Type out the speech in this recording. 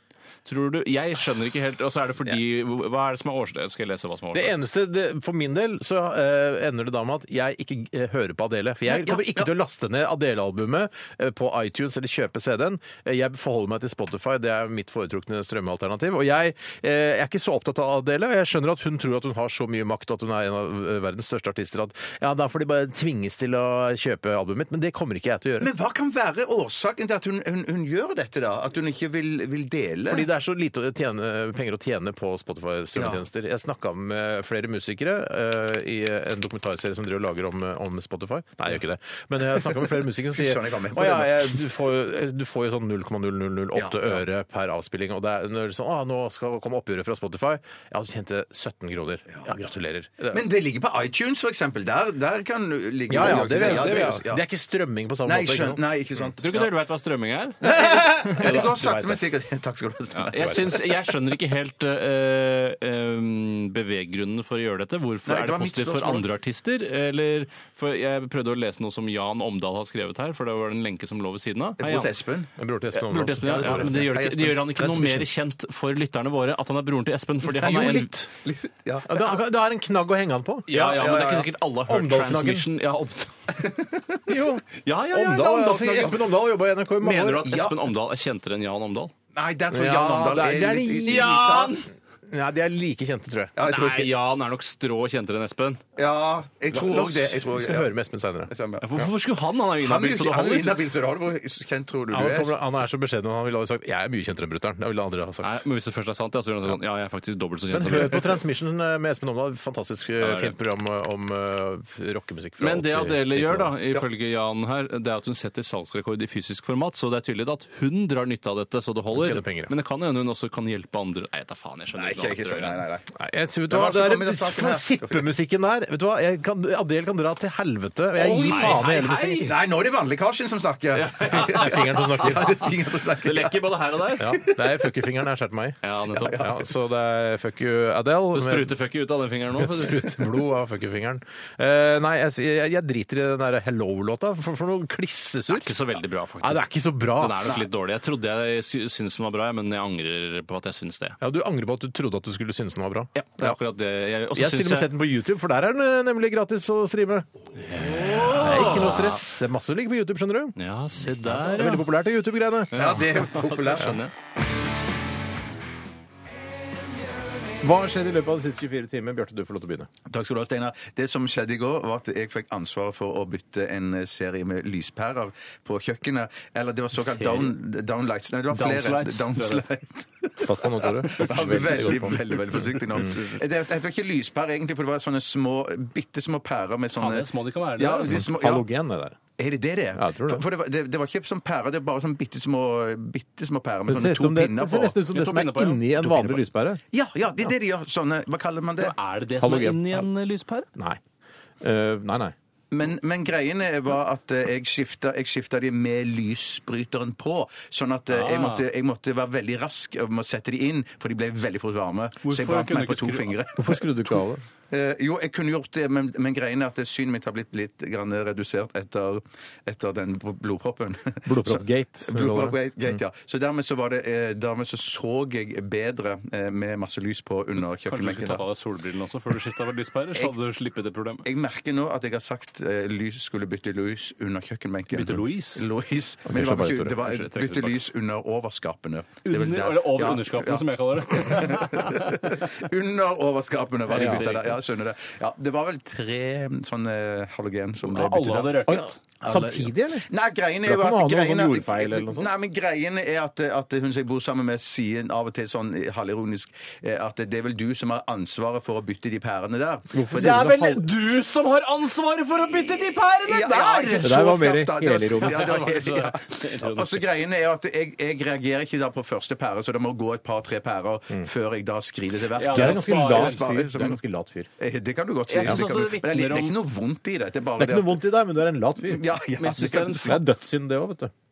Tror du, jeg skjønner ikke helt, og så er det fordi Hva er det som er årsaken? Skal jeg lese hva som er Det årsaken? eneste, det, For min del så eh, ender det da med at jeg ikke eh, hører på Adele. For jeg kommer ikke til å laste ned Adele-albumet eh, på iTunes eller kjøpe CD-en. Eh, Jeg forholder meg til Spotify, det er mitt foretrukne strømmealternativ. Og jeg, eh, er ikke så opptatt av Adele. og Jeg skjønner at hun tror at hun har så mye makt at hun er en av eh, verdens største artister at ja, da får de bare tvinges til å kjøpe albumet mitt. Men det kommer ikke jeg til å gjøre. Men hva kan være årsaken til at hun, hun, hun gjør dette, da? At hun ikke vil, vil dele? Fordi det er så lite å tjene, penger å tjene på Spotify-strømmetjenester. Jeg snakka med flere musikere eh, i en dokumentarserie som driver og lager om, eh, om Spotify. Nei, jeg gjør ikke det. Men jeg snakka med flere musikere som Fy søren, jeg kan sier med på å ja, det jeg, du, får, jo- du får jo sånn 0,0008 Ja, ja. øre per avspilling. Og det er, når det er sånn, å, nå skal komme oppgjøret fra Spotify. Ja, du tjente 17 kroner. Ja, gratulerer. Men det ligger på iTunes, for eksempel. Der, der kan ligge ja, ja, det, vet- det, vet- ja. det er ikke strømming på samme Nei, måte. ikke sant? skjønn, nei, ikke sant. Tror ikke dere vet hva strømming er? Ja, det Du går vet sakte, men det. sikkert. Takk skal du ha. Steinar. Jeg, syns, jeg skjønner ikke helt eh, eh, beveggrunnen for å gjøre dette. Hvorfor Nei, det er det var mitt positivt for spørsmål. andre artister? Eller, for jeg prøvde å lese noe som Jan Omdal har skrevet her, for det var en lenke som lå ved siden av. Hei, Bror Jan. til Espen. Men Bror til Espen Bror til Omdal. Espen, ja, ja, men det gjør, det ikke, det gjør han ikke noe mer kjent for lytterne våre at han er broren til Espen. Fordi han Jo, er en, litt. Ja, Ja. Det er- det er en knagg å henge han på. ja, ja, men det er Ja, ja, ja. ikke sikkert alle har hørt Omdal-knaggen. Transmission. Ja, Omdal. Jo. Ja, ja, ja, Omdal, Omdal-knaggen. altså, Espen Omdal jobba i NRK i mange år. Mener du at Ja. Espen Omdal er kjentere enn Jan Omdal? Nei, der tror jeg Ja, Jan Omdal det er- det er er litt Jan! Ja, Nei, de er like kjente, tror jeg. jeg tror Nei, ikke Jan er nok strå kjentere enn Espen. Ja, jeg tror også det. Jeg tror, Vi også- skal ja. høre med Espen seinere. Samme. Ja, Hvorfor skulle han? Han er jo Han er jo inhabil, så ikke- det han er holder. inhabil, så det holder. Hvor kjent tror du du Han, kommer, er? han er så beskjeden, og han ville aldri sagt 'jeg er mye kjentere enn brutter'n'. Det ville han aldri ha Nei, sagt. men Hvis det først er sant, ja, så gjør han sånn. Ja, jeg er faktisk dobbelt så kjent. Men som hør dere. på Transmission eh, med Espen Omdal. Fantastisk det eh, er fint program om eh, rockemusikk. fra Men det 80- Adele gjør, da, 90-tallet. ifølge Jan her, det er at hun setter salgsrekord i fysisk format. Så det er tydelig at hun drar nytte av dette, så det Hun holder. tjener penger, ja. Men det kan hende hun også kan hjelpe andre. Nei, jeg tar faen, jeg Nei, skjønner ikke, ikke ikke, hva sånn. nei, nei, nei. Nei, jeg, vet du Det hva, det var som er kom i den saken her. sippemusikken der vet du hva, jeg kan, Adele kan dra til helvete. Jeg gir faen i hele musikken. Nei, nå er det vannlekkasjen som snakker. Det er fingeren som Ja, snakker. det er fingeren som snakker. Det lekker både her og der. Ja, det er fuckerfingeren jeg har skåret meg i. Ja, nettopp. Ja, så det er fuck you, Adele. Det med- spruter fucky ut av den fingeren nå. for å si det. Sprut blod av fuckerfingeren. Eh, nei, jeg, jeg, jeg driter i den der Hello-låta, for, for noe klissesur. Ikke så veldig bra, faktisk. Nei, det er ikke så bra. Den er ass. nok litt dårlig. Jeg trodde jeg sy- syntes den var bra, jeg, men jeg angrer på at jeg syns det. Ja, Du angrer på at du trodde at du skulle synes den var bra. Ja, det er akkurat det. Jeg, også Jeg har til og syns med jeg- sett den på YouTube, for der er den eh, nemlig gratis å streame. Det er ikke noe stress. Det er Masse som ligger på YouTube, skjønner du. Ja, se Det der, er veldig ja. populært, det YouTube-greiene. Ja, det er populært. Skjønner jeg. Hva har skjedd i løpet av de siste 24 timene? Bjarte, du får lov til å begynne. Takk skal du ha, Steinar. Det som skjedde i går, var at jeg fikk ansvaret for å bytte en serie med lyspærer på kjøkkenet. Eller det var såkalt Serie? down, downlights. Nei, det var flere. Downslights. Downslights. Pass på nå, Tore. Ja, Veldig, veldig, veldig, forsiktig Mm. nå. Det, det var ikke lyspærer, egentlig, for det var sånne små, bitte små pærer med sånne det er små de kan være, det Ja, er. altså de små, ja. Halogen, det der. Er det det det er? Ja, jeg tror det. For, for det, var, det, det var ikke som pærer, det var bare sånn bitte små, bitte små pærer med Det ser, sånne ut to som det, det pinner ser på. nesten ut som Ja, det to som er pinner på, ja. inni en To pinner på. vanlig lyspære. Ja, ja, det er det de gjør. Sånne, hva kaller man det? Er det det som er Halogen. inni en lyspære? Nei. Eh, nei, nei. Men, men greiene var at eh, jeg skifta, jeg skifta de med lysbryteren på. Sånn at eh, jeg, Ah. måtte, jeg måtte være veldig rask med å sette de inn, for de ble veldig fort varme. så Hvorfor jeg brant kunne meg du på ikke to skru- fingre. Hvorfor skrudde du ikke av det? Eh, jo, jeg kunne gjort det, men, men greiene er at synet mitt har blitt litt grann redusert etter, etter den bl- blodproppen. Blodproppgate, Så- som vi kaller det. Mm. Blodproppgate, ja. Så dermed så, var det, eh, dermed så så jeg bedre eh, med masse lys på Kanskje under du skulle kjøkkenbenken. tatt av der. deg solbrillene også før du skifta over lyspærer? Så hadde du sluppet det problemet. Jeg merker nå at jeg har sagt eh, lys skulle bytte lys under kjøkkenbenken. Bytte Louise? Louise. Ok, Men det slapp av var, litt, Tore. ikke, det Unnskyld, var jeg trekker bytte tilbake. lys under overskapene. Det er Under, vel der- eller over Ja, underskapene, ja. som jeg kaller det. Under overskapene var det Ja, bytta riktig. der. Ja, jeg skjønner det. Ja, det var vel tre mm, sånne eh, halogen som ble Alle byttet hadde der. Oi, røket. samtidig, eller? Nei, greiene Det er var jo ikke noe at, annet, greiene, sånn noen jordfeil eller noe sånt? nei, men greiene er at, eh, at hun som jeg bor sammen med, sier av og til sånn halvironisk eh, at det er vel du som har ansvaret for å bytte de pærene der. For sier du det halv- du som har ansvaret for å bytte de pærene Ja, ja, ikke Det så der var mer skarpt, da. Det var- helironisk. Ja, det var helt- ja. Og så greiene er at jeg, jeg reagerer ikke da på første pære, så det må gå et par-tre pærer før jeg da skrider til verk. Ja, Du Mm. er en ganske lat Sparer- fyr. Du er en ganske lat fyr. Eh, Det kan du godt si. Jeg synes Det kan også du- det Men det er litt- vitner det er ikke noe vondt i det. Det er bare Det er det ikke noe at- vondt i deg, men du er en lat fyr. Ja, ja, Men jeg synes det kan det er en du si. Det er dødssynd, det òg, vet du.